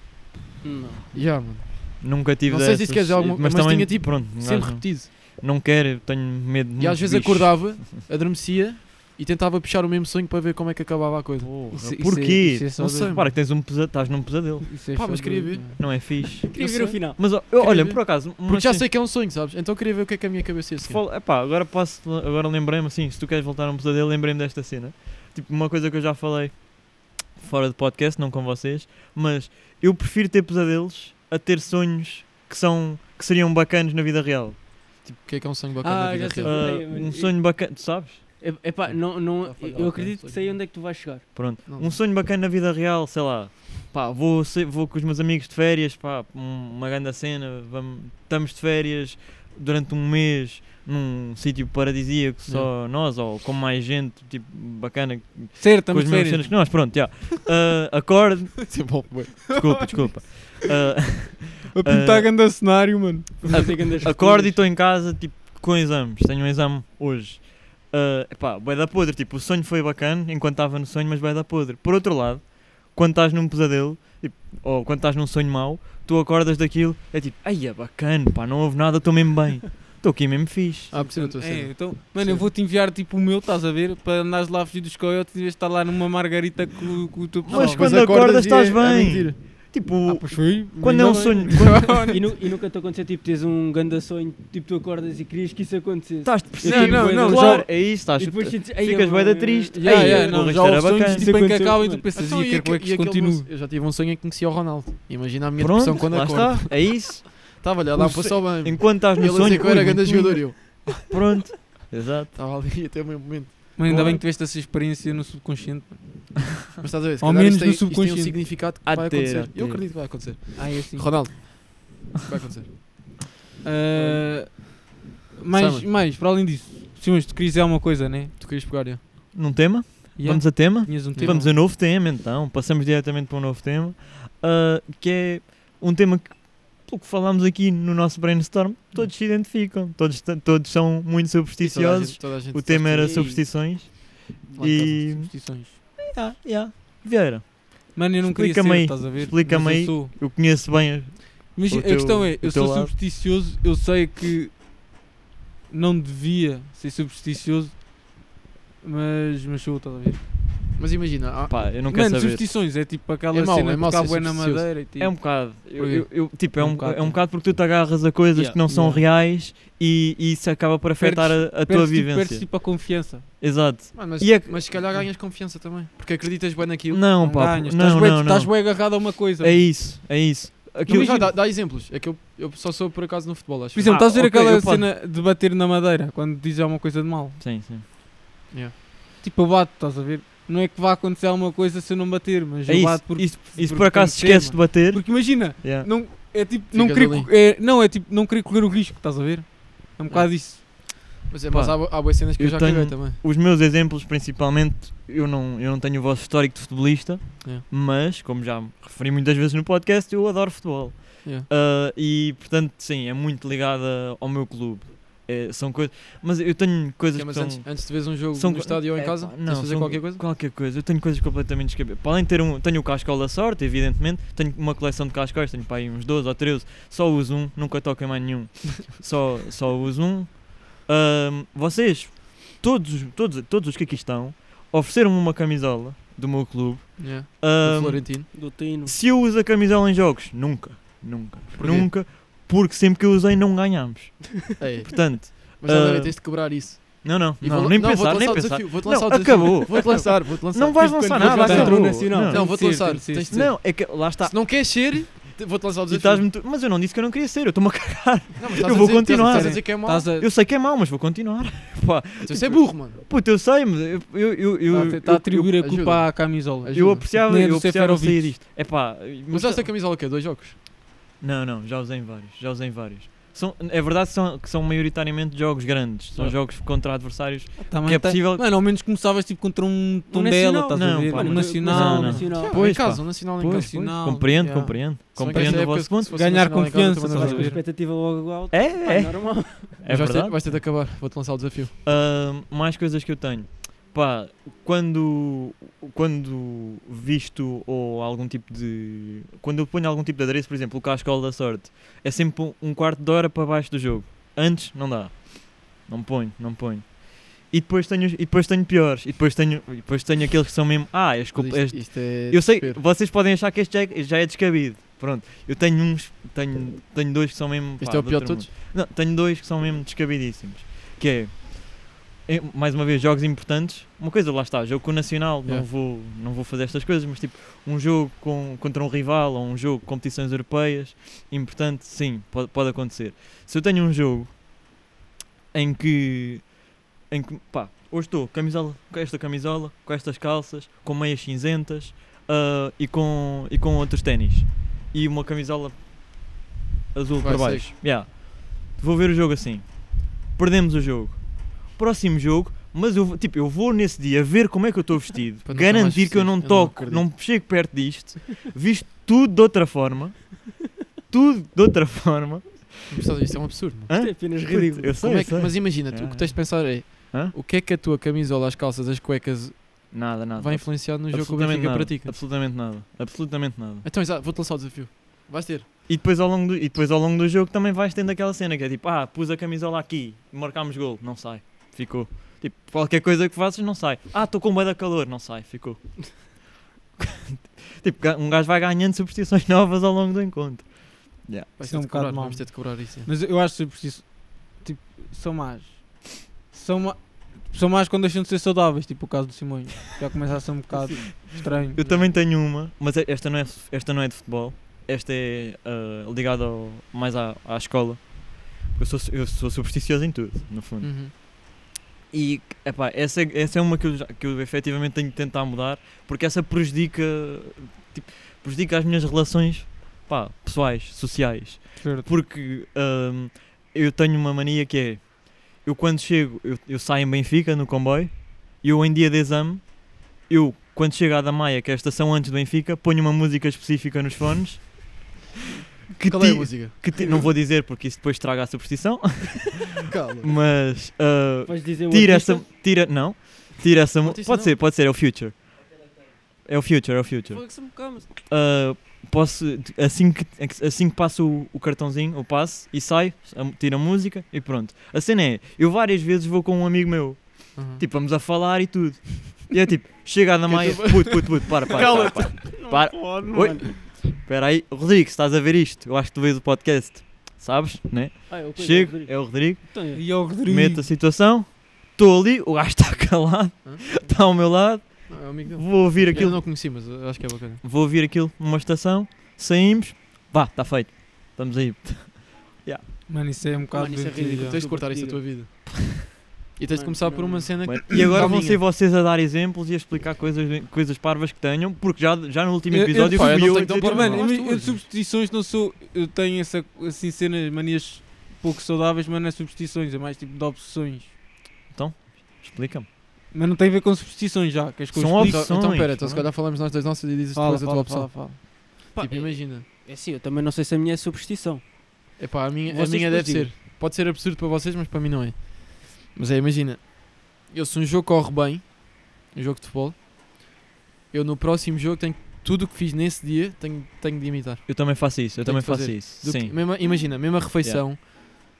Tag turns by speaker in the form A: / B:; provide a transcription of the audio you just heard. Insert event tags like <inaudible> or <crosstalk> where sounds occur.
A: Não.
B: Yeah, mano.
C: Nunca tive
B: Não sei se isso
C: dessas,
B: quer dizer alguma-
C: mas
B: mas
C: também,
B: tinha, tipo,
C: pronto, um
B: Sempre
C: gajo não-
B: repetido.
C: não quero, tenho medo muito
B: E às
C: de
B: vezes
C: bicho.
B: acordava, adormecia e tentava puxar o mesmo sonho para ver como é que acabava a coisa.
C: Porra,
D: Isso- isso é-
C: porquê?
D: isso é só
B: Não
D: de-
B: sei,
C: Repara que tens um pesa- estás num pesadelo,
D: isso é
B: Pá,
D: só
B: mas
D: de-
B: queria ver.
C: não é fixe.
A: Queria
B: Eu
A: ver o
B: sei.
A: final.
C: Mas ó, eu,
B: Queria
C: olha,
B: ver.
C: por acaso, uma
B: Porque já
C: cena-
B: sei que é um sonho, sabes? Então queria ver o que é que a minha cabeça ia
C: Se
B: seguir.
C: fal- epá, agora posso, agora lembrei-me assim, se tu queres voltar a um pesadelo, lembrei-me desta cena. Tipo, uma coisa que eu já falei fora de podcast, não com vocês, mas eu prefiro ter pesadelos a ter sonhos que são que seriam bacanos na vida real.
B: Tipo, o que é que é um sonho bacana
A: Ah,
B: na vida
A: já sei.
B: real?
C: Ah,
A: falei, mas-
C: um sonho bacana, tu sabes?
A: É, epá, não, não,
B: Só falhar, ok,
A: eu acredito
B: só
A: que sei
B: que-
A: onde é que tu vais chegar.
C: Pronto.
B: Não.
C: Um sonho bacana na vida real, sei lá. Pá, vou, ser- vou com os meus amigos de férias, pá, um- uma grande cena, vamos, estamos de férias durante um mês num sítio paradisíaco só nós ou com mais gente, tipo, bacana,
D: Certo,
C: com
D: estamos
C: as mesmas
D: de férias.
C: cenas que nós, pronto, já. Ah, acorde,
B: Isso é bom, bué.
C: desculpa, desculpa. Ah,
D: A pintar grande cenário, mano.
C: acorde e estou em casa, tipo, com exames, tenho um exame hoje. Ah, epá, bué da podre, tipo, o sonho foi bacana enquanto estava no sonho, mas bué da podre. Por outro lado, quando estás num pesadelo, tipo, ou quando estás num sonho mau, tu acordas daquilo, é tipo, ai é bacana, pá, não houve nada, estou mesmo bem, estou aqui mesmo fixe.
B: Ah, percebo a tua
D: É,
B: cena.
D: então, mano, eu
B: Sim.
D: vou-te enviar tipo o meu, estás a ver? Para andares lá a fugir dos coiotes e estar lá numa margarita com, com o teu
C: Mas
D: pessoal.
C: quando acordas,
B: e
C: estás
B: é-
C: bem.
B: É mentira.
C: Tipo,
D: Ah, pois foi.
C: quando
D: ainda
C: é um
D: bem.
C: sonho,
A: <laughs> E, nu- e nunca te aconteceu, tipo, teres um grande sonho, tipo, tu acordas e querias que isso acontecesse.
C: estás depressivo,
D: não, não,
C: claro,
D: já-
C: é isso, estás,
A: E depois sentes, "Ei,
C: Tá, ficas
A: mano,
C: bué da
A: eu-
C: triste,
D: Já,
C: ai,
D: já,
C: não,
D: não, já
C: isto era
D: houve sonhos
C: bacana.
D: tipo em que
A: Aconteceu,
D: acaba e tu
A: mano.
D: pensas,
B: Então,
D: e
B: e
D: quero
B: aque-
D: é
B: e
D: que isto
B: aquele
D: continue.
B: moço- Eu já tive um sonho em que conhecia o Ronaldo. Imagina a minha depressão
C: Pronto,
B: quando
C: lá
B: acordo.
C: está, é isso.
B: Estava ali, lá
C: O
B: passou bem.
C: Enquanto estás no
B: Ele
C: um sonho, um-
B: dizia que eu era
C: ui,
B: grande
C: muito
B: jogador e eu.
C: bom. Pronto, <laughs> exato.
B: Estava ali <laughs> até o meu momento.
D: Mas ainda
C: Claro.
D: bem que tiveste essa experiência no subconsciente.
B: Mas estás a ver? se
D: Ao
B: calhar
D: menos
B: isto tem, isto
D: no
B: tem um
D: subconsciente.
B: significado que
C: Há de
B: vai
C: ter, há
B: acontecer.
C: de
B: Eu
C: ter.
B: acredito que vai acontecer.
D: Ah, é assim.
B: Ronaldo. Vai acontecer.
D: Ah, mais,
B: Simon.
D: mais, para além disso, Simões, tu querias dizer alguma coisa, né?
B: Tu querias pegar, já.
C: Num tema?
D: Yeah.
C: Vamos a tema?
D: Tinhas um
B: Tema.
C: Vamos a novo tema então. Passamos diretamente para um novo tema. ah, que é um tema que, pelo que falámos aqui no nosso brainstorm, todos se identificam. Todos, t- todos são muito
B: Toda a
C: supersticiosos.
B: gente- toda a gente
C: O tema era
A: Ei.
C: superstições.
B: Lá em
C: E.
D: substituições.
C: Yeah, yeah. Vieira,
D: Mano, eu não queria
C: Explica-me
D: ser,
C: aí,
D: estás a ver?
C: explica-me
D: Mas eu
C: aí.
D: sou.
C: eu conheço bem.
D: Mas
C: O
D: a
C: teu-
D: questão é,
C: o
D: eu
C: teu
D: sou
C: lado.
D: supersticioso, eu sei que não devia ser supersticioso, mas, mas sou, estás a ver?
B: Mas imagina, ah, há-
C: Pá, eu não quero
D: Mano,
C: saber.
D: superstições, é tipo aquela
B: É mau,
D: cena
B: é mau
D: de cabo
B: ser
D: é na
B: supersticioso.
D: madeira e tipo...
C: É um bocado. Eu-
D: Porquê?
C: eu- eu- tipo, é
D: Um
C: um,
D: bocado,
C: é um
D: sim.
C: bocado porque tu te agarras a coisas
D: Yeah,
C: que não são
D: yeah.
C: reais e, e isso acaba por afetar a- a, tua
D: perdes, tipo-
C: vivência.
D: Perdes tipo a confiança.
C: Exato.
B: Mano, mas,
C: E é que-
B: mas se calhar ganhas confiança também. Porque acreditas bem naquilo.
C: Não,
D: Não
C: pá.
D: ganhas,
C: não,
D: estás bem-
C: não,
D: estás
C: não.
D: bem agarrado a uma coisa.
C: É isso, é isso. Aquilo,
B: Não, já dá, dá exemplos. É que eu, eu só sou por acaso no futebol, acho.
D: Por exemplo,
C: Ah,
D: estás a ver
C: ok,
D: aquela
C: eu posso.
D: cena de bater na madeira quando dizes alguma coisa de mal?
C: Sim, sim.
D: Tipo, eu bato, estás a ver? Não é que vá acontecer alguma coisa se eu não bater, mas
C: É
D: eu
C: isso.
D: bato porque.
C: isso, isso
D: porque
C: por acaso se
D: tem tema.
C: esqueces de bater. Ah.
D: Porque imagina,
C: yeah.
D: não, é tipo, não
B: Ficas
D: querer,
B: ali.
D: co- é, não, é tipo, não querer correr o risco, estás a ver? É um bocado isso.
B: Mas, é, mas
C: Pá,
B: há, bo- há boas cenas que eu,
C: eu
B: já
C: tenho-
B: caguei também.
C: Os meus exemplos, principalmente, eu não, eu não tenho o vosso histórico de futebolista,
B: Yeah.
C: mas, como já me referi muitas vezes no podcast, eu adoro futebol.
B: Yeah.
C: Ah, e, portanto, sim, é muito ligada ao meu clube. É, são coisas. Mas eu tenho coisas
B: Ok, mas
C: que são.
B: antes, antes de veres um jogo
C: são
B: no
C: co-
B: estádio ou em
C: é,
B: casa,
C: pá,
B: tens de fazer
C: são
B: qualquer coisa?
C: Qualquer coisa. Eu tenho coisas completamente descabidas. Para além de ter um... Tenho o cascal da sorte, evidentemente. Tenho uma coleção de cascóis. Tenho para aí uns 12 ou 13. Só uso um. Nunca toco em mais <laughs> nenhum. só, só uso um. Ahm, vocês, todos, os- todos, todos os que aqui estão, ofereceram-me uma camisola do meu clube.
B: Yeah.
C: Ahm,
B: O Florentino.
A: Do tino.
C: se eu uso a camisola em jogos, nunca. Nunca. Nunca. Porque sempre que eu usei não
B: <laughs>
C: ganhámos.
B: Ei,
C: Portanto,
B: mas estás a ver,
C: Ah.
B: tens de quebrar isso.
C: não, não.
B: E
C: não,
B: vou-
C: nem
B: não,
C: pensar,
B: vou-te
C: nem
B: lançar o
C: pensar.
B: desafio, Vou-te
C: Não,
B: lançar o desafio.
C: acabou.
B: Vou-te lançar, vou-te lançar.
C: Não vais lançar nada,
D: jogar
C: acabou.
D: no Nacional.
C: Não,
B: Não,
D: tem
B: vou-te
D: de ser,
B: lançar.
D: tem de ser,
B: tens de ser.
C: não, é que lá está.
B: Se não queres ser, te- vou-te lançar o
C: E
B: desafio.
C: estás-me tu- Mas eu não disse que eu não queria ser, eu estou-me a cagar.
B: Não, mas estás
C: eu
B: a
C: vou
B: dizer- estás a- Estás
C: continuar.
B: a dizer que é mau.
D: Estás a.
C: Eu sei que é mau, mas vou continuar.
B: Tu és é burro, mano.
C: Puta, eu sei, mas eu, eu, eu,
B: Tá
C: eu,
D: Está a- está a atribuir a culpa
B: ajuda.
D: à camisola.
C: eu, eu apreciava,
D: Nem é
C: eu
D: do
C: apreciava
D: Seferovic.
C: sair disto. É pá,
B: Mas usaste a camisola o quê? Dois jogos?
C: Não, não, já usei em vários, já usei em vários. São, é verdade que são, que são maioritariamente jogos grandes, são
B: Ah.
C: jogos contra adversários.
D: Também
C: que é
D: tem-
C: possível-
D: Tá, Mano, ao menos começavas tipo contra um
A: Nacional.
D: Tondela, estás a
C: Não,
D: ver?
C: pá,
D: Um
C: mas-
A: é
D: Nacional.
C: Não, não.
B: Já,
C: Pois,
B: em casa,
C: pá.
B: um nacional em
C: Pois,
B: casa.
C: pois,
D: Nacional,
C: compreendo,
B: yeah.
C: compreendo,
B: Se bem que
C: compreendo
B: esta
C: o
B: época,
C: vosso
B: se Ah,
C: ponto.
B: fosse um
D: Ganhar
B: nacional em casa,
D: confiança,
B: também não
A: Mas
D: estás a
B: vais
A: com a
D: ver?
A: expectativa logo alta.
C: É,
A: pá,
C: é,
A: normal.
C: é
B: vais, ter,
C: verdade.
B: vais ter de acabar, vou-te lançar o desafio.
C: Ahm, mais coisas que eu tenho. Pá, quando, quando visto ou algum tipo de. Quando eu ponho algum tipo de adereço, por exemplo, o cascol da sorte, é sempre um- um quarto de hora para baixo do jogo. Antes não dá. Não ponho, não ponho. E depois tenho, os- e depois tenho piores. E depois tenho, e depois tenho aqueles que são mesmo. Ah, este,
B: Mas
C: comp-
B: isto-
C: este-
B: isto é
C: Eu sei,
B: desespero.
C: vocês podem achar que este já é, já é descabido. Pronto, eu tenho uns, tenho, tenho dois que são mesmo.
B: Este
C: pá,
B: é o
C: do
B: pior de
C: outro
B: todos?
C: mundo. Não, tenho dois que são mesmo descabidíssimos. Que é, é, mais uma vez, jogos importantes. Uma coisa, lá está, jogo com o Nacional, não,
B: Yeah.
C: vou, não vou fazer estas coisas, mas tipo, um jogo com, contra um rival ou um jogo de competições europeias, importante, sim, pode, pode acontecer. Se eu tenho um jogo em que. Em que pá, hoje estou camisola, com esta camisola, com estas calças, com meias cinzentas ah, e, com, e com outros ténis. E uma camisola azul
B: Vai
C: para baixo. Yeah. Vou ver o jogo assim. Perdemos o jogo. Próximo jogo, mas eu, vou- tipo, eu vou nesse dia ver como é que eu estou vestido,
B: Para nunca mais
C: garantir que eu
B: vestir.
C: não
B: Eu não
C: toco,
B: acredito.
C: não, chego perto disto, visto tudo de outra forma, tudo de outra forma.
B: Mas Isto é um absurdo. mano.
C: Hã?
A: Isto é apenas
C: Puto,
A: ridículo.
C: Eu sei,
B: Como é
C: eu
B: que-
C: sei.
B: mas imagina, tu- o que tens de pensar é
C: Hã?
B: o que é que a tua camisola, as calças, as cuecas
C: Nada, nada.
B: vai influenciar no jogo que o
C: Ah, absolutamente
B: Benfica
C: nada,
B: pratica?
C: Absolutamente nada. Absolutamente nada.
B: Então, exato, vou-te lançar o desafio. Vais ter.
C: E depois, ao longo do, e depois ao longo do jogo também vais tendo aquela cena que é tipo, ah, pus a camisola aqui, marcámos gol, não sai, ficou. Tipo, qualquer coisa que faças não sai. Ah, estou com medo da calor, não sai, ficou. <laughs> tipo, ga- um gajo vai ganhando superstições <laughs> novas ao longo do encontro.
B: Vais
D: Isso
B: ter
D: é um
B: de
D: bocado
B: cobrar,
D: mau.
B: vamos ter de cobrar isso. é.
D: Mas eu acho que preciso. Tipo, são más. São, ma... são más quando deixam de ser saudáveis, tipo o caso do Simões. Já começa a ser um bocado estranho.
C: Eu também tenho uma, mas e- esta não é, esta não é de futebol, esta é ah, ligada ao- mais à, à escola. Eu sou, eu sou supersticioso em tudo, no fundo.
B: Uhum.
C: E epá, essa, é- essa é uma que eu, já- que eu efetivamente tenho de tentar mudar, porque essa prejudica, tipo, prejudica as minhas relações pá, pessoais, sociais.
D: Certo.
C: Porque hum, eu tenho uma mania que é: eu quando chego, eu, eu saio em Benfica no comboio, e eu em dia de exame, eu quando chego à Damaia, que é a estação antes do Benfica, ponho uma música específica nos fones. Que, tipo-
B: Qual é a
C: ti-
B: música?
C: que ti- não vou dizer porque isso depois traga a superstição, <laughs>
B: Cala.
C: mas ah,
A: Vais dizer o
C: tira
A: artista?
C: essa tira não tira essa mu-
B: Artista
C: pode
B: não.
C: ser pode ser é o future é o future é o future
A: Fogo, se me camas.
C: Ah, posso assim que assim que passo o, o cartãozinho o passe e saio a- tiro a música e pronto a cena é eu várias vezes vou com um amigo meu
B: Uhum.
C: tipo vamos a falar e tudo e é tipo chega a da Maia puto puto puto para para para, para. Para. Oi. espera aí Rodrigo se estás a ver isto eu acho que tu vês o podcast sabes né
A: Ah, eu tenho,
C: chego
A: Rodrigo.
C: é o Rodrigo
A: Então, é.
D: E ao Rodrigo.
C: meto a situação, estou ali, o gajo está <laughs> calado,
B: Hã?
C: está ao meu lado,
B: Não, é o amigo dele.
C: vou ouvir
B: Eu
C: aquilo,
B: não conheci, mas eu acho que é bacana.
C: vou ouvir aquilo numa estação, saímos, vá, está feito, estamos
B: <coughs>
C: aí.
D: Mano, isso é um bocado.
A: Mano, isso é
D: doentio,
A: ridículo.
D: já.
B: Tens de cortar isso da tua vida. <laughs> E tens de
A: Mano,
B: começar por
A: não,
B: uma
A: não.
B: cena que.
C: E agora vão
B: Calminha.
C: ser vocês a dar exemplos e a explicar coisas, coisas parvas que tenham, porque já, já no último
D: Eu- eu-
C: episódio
B: pá, eu
C: fui
B: não
C: eu,
B: tenho
C: a
B: tão
C: dizer
B: Pô,
C: tudo
D: mano,
B: não,
C: mal.
B: mas
D: eu, eu
B: tudo.
D: de substituições não sou. Eu tenho essa, assim, cenas, manias pouco saudáveis, mas não é substituições, é mais tipo de obsessões.
C: Explica-me.
D: Mas não tem a ver com substituições já, que as coisas
C: São
B: Então, então
C: opções,
B: pera, então se
C: não é?
B: calhar falamos nós das nossas e dizes tu
D: Fala,
B: és a tua
D: fala,
B: opção.
D: fala, fala.
A: Pá,
B: Tipo,
A: é-
B: imagina.
A: é assim, eu também não sei se a minha é superstição.
B: É pá, a minha, a
A: Vocês
B: minha deve
A: depois
B: ser. Pode ser absurdo para vocês, mas para mim não é. Mas é, imagina. Eu, se um jogo corre bem, um jogo de futebol, eu no próximo jogo tenho tudo o que fiz nesse dia, tenho, tenho de imitar.
C: Eu também faço isso, eu
B: Tenho
C: também
B: que
C: faço
B: fazer.
C: isso.
B: Do que-
C: Sim.
B: mesma- imagina, mesma refeição.